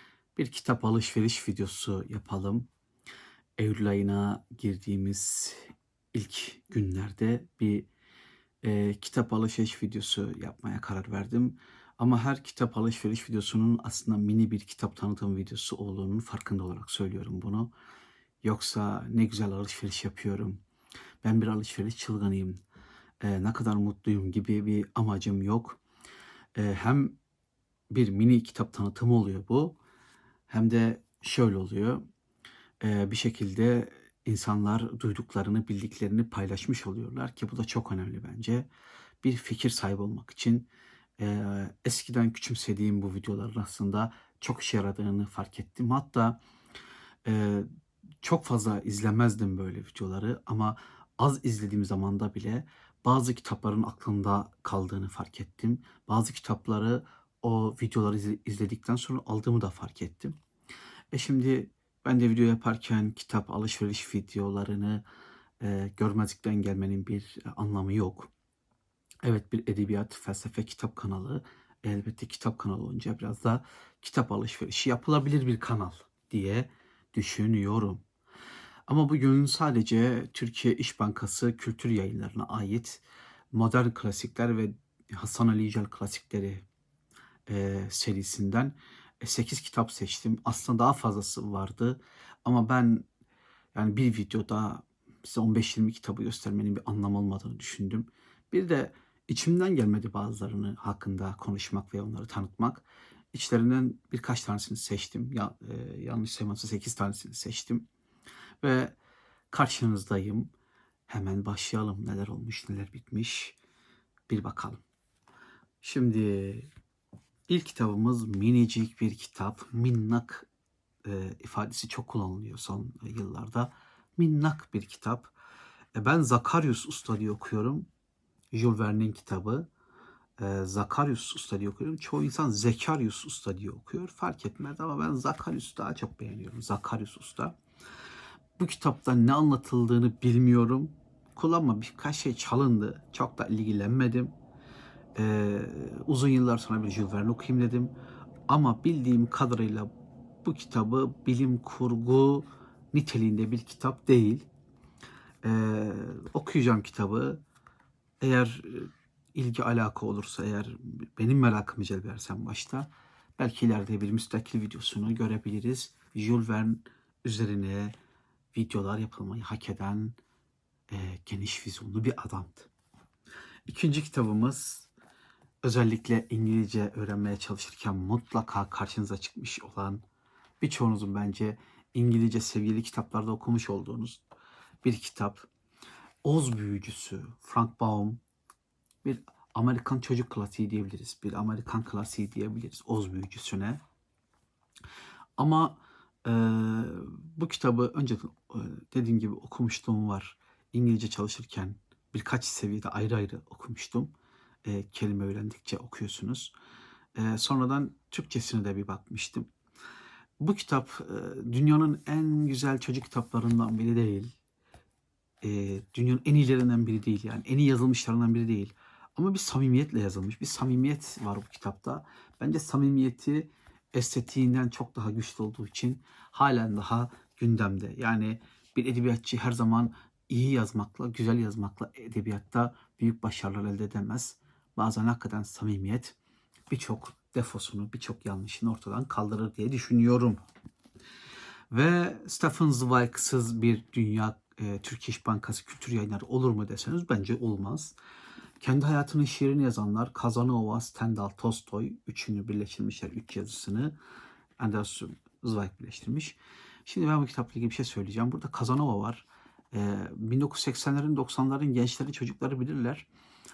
Bir kitap alışveriş videosu yapalım. Eylül ayına girdiğimiz ilk günlerde bir e, kitap alışveriş videosu yapmaya karar verdim. Ama her kitap alışveriş videosunun aslında mini bir kitap tanıtım videosu olduğunun farkında olarak söylüyorum bunu. Yoksa ne güzel alışveriş yapıyorum. Ben bir alışveriş çılgınıyım e, ne kadar mutluyum gibi bir amacım yok. E, hem bir mini kitap tanıtımı oluyor bu. Hem de şöyle oluyor. E, bir şekilde insanlar duyduklarını, bildiklerini paylaşmış oluyorlar ki bu da çok önemli bence. Bir fikir sahibi olmak için e, eskiden küçümsediğim bu videoların aslında çok işe yaradığını fark ettim. Hatta e, çok fazla izlemezdim böyle videoları ama az izlediğim zamanda bile bazı kitapların aklımda kaldığını fark ettim. Bazı kitapları o videoları izledikten sonra aldığımı da fark ettim. E şimdi ben de video yaparken kitap alışveriş videolarını e, görmezlikten gelmenin bir anlamı yok. Evet bir edebiyat, felsefe kitap kanalı elbette kitap kanalı olunca biraz da kitap alışverişi yapılabilir bir kanal diye düşünüyorum. Ama bugün sadece Türkiye İş Bankası kültür yayınlarına ait modern klasikler ve Hasan Ali Yücel klasikleri e, serisinden 8 kitap seçtim. Aslında daha fazlası vardı ama ben yani bir videoda size 15-20 kitabı göstermenin bir anlam olmadığını düşündüm. Bir de içimden gelmedi bazılarını hakkında konuşmak ve onları tanıtmak. İçlerinden birkaç tanesini seçtim. Ya, e, yanlış saymazsa 8 tanesini seçtim ve karşınızdayım. Hemen başlayalım. Neler olmuş, neler bitmiş. Bir bakalım. Şimdi ilk kitabımız minicik bir kitap. Minnak e, ifadesi çok kullanılıyor son yıllarda. Minnak bir kitap. E, ben Zakarius Usta diye okuyorum. Jules Verne'in kitabı. E, Zakarius Usta diye okuyorum. Çoğu insan Zekarius Usta diye okuyor. Fark etmez ama ben Zakarius daha çok beğeniyorum. Zakarius Usta. Bu kitapta ne anlatıldığını bilmiyorum. Kullanma birkaç şey çalındı. Çok da ilgilenmedim. Ee, uzun yıllar sonra bir Jules Verne okuyayım dedim. Ama bildiğim kadarıyla bu kitabı bilim kurgu niteliğinde bir kitap değil. Ee, okuyacağım kitabı. Eğer e, ilgi alaka olursa, eğer benim merakımı celbedersem başta belki ileride bir müstakil videosunu görebiliriz. Jules Verne üzerine videolar yapılmayı hak eden e, geniş vizyonlu bir adamdı. İkinci kitabımız özellikle İngilizce öğrenmeye çalışırken mutlaka karşınıza çıkmış olan birçoğunuzun bence İngilizce seviyeli kitaplarda okumuş olduğunuz bir kitap. Oz Büyücüsü, Frank Baum bir Amerikan çocuk klasiği diyebiliriz. Bir Amerikan klasiği diyebiliriz Oz Büyücüsüne. Ama e, bu kitabı önce e, dediğim gibi okumuşluğum var. İngilizce çalışırken birkaç seviyede ayrı ayrı okumuştum. E, kelime öğrendikçe okuyorsunuz. E, sonradan Türkçesine de bir bakmıştım. Bu kitap e, dünyanın en güzel çocuk kitaplarından biri değil. E, dünyanın en iyilerinden biri değil yani. En iyi yazılmışlarından biri değil. Ama bir samimiyetle yazılmış. Bir samimiyet var bu kitapta. Bence samimiyeti estetiğinden çok daha güçlü olduğu için halen daha gündemde. Yani bir edebiyatçı her zaman iyi yazmakla, güzel yazmakla edebiyatta büyük başarılar elde edemez. Bazen hakikaten samimiyet birçok defosunu, birçok yanlışını ortadan kaldırır diye düşünüyorum. Ve Stephen Zweig'sız bir dünya e, Türkiye İş Bankası kültür yayınları olur mu deseniz bence olmaz. Kendi hayatının şiirini yazanlar Kazanova, Stendhal, Tolstoy üçünü birleştirmişler. Üç yazısını Anders Zweig birleştirmiş. Şimdi ben bu kitapla ilgili bir şey söyleyeceğim. Burada Kazanova var. Ee, 1980'lerin 90'ların gençleri çocukları bilirler.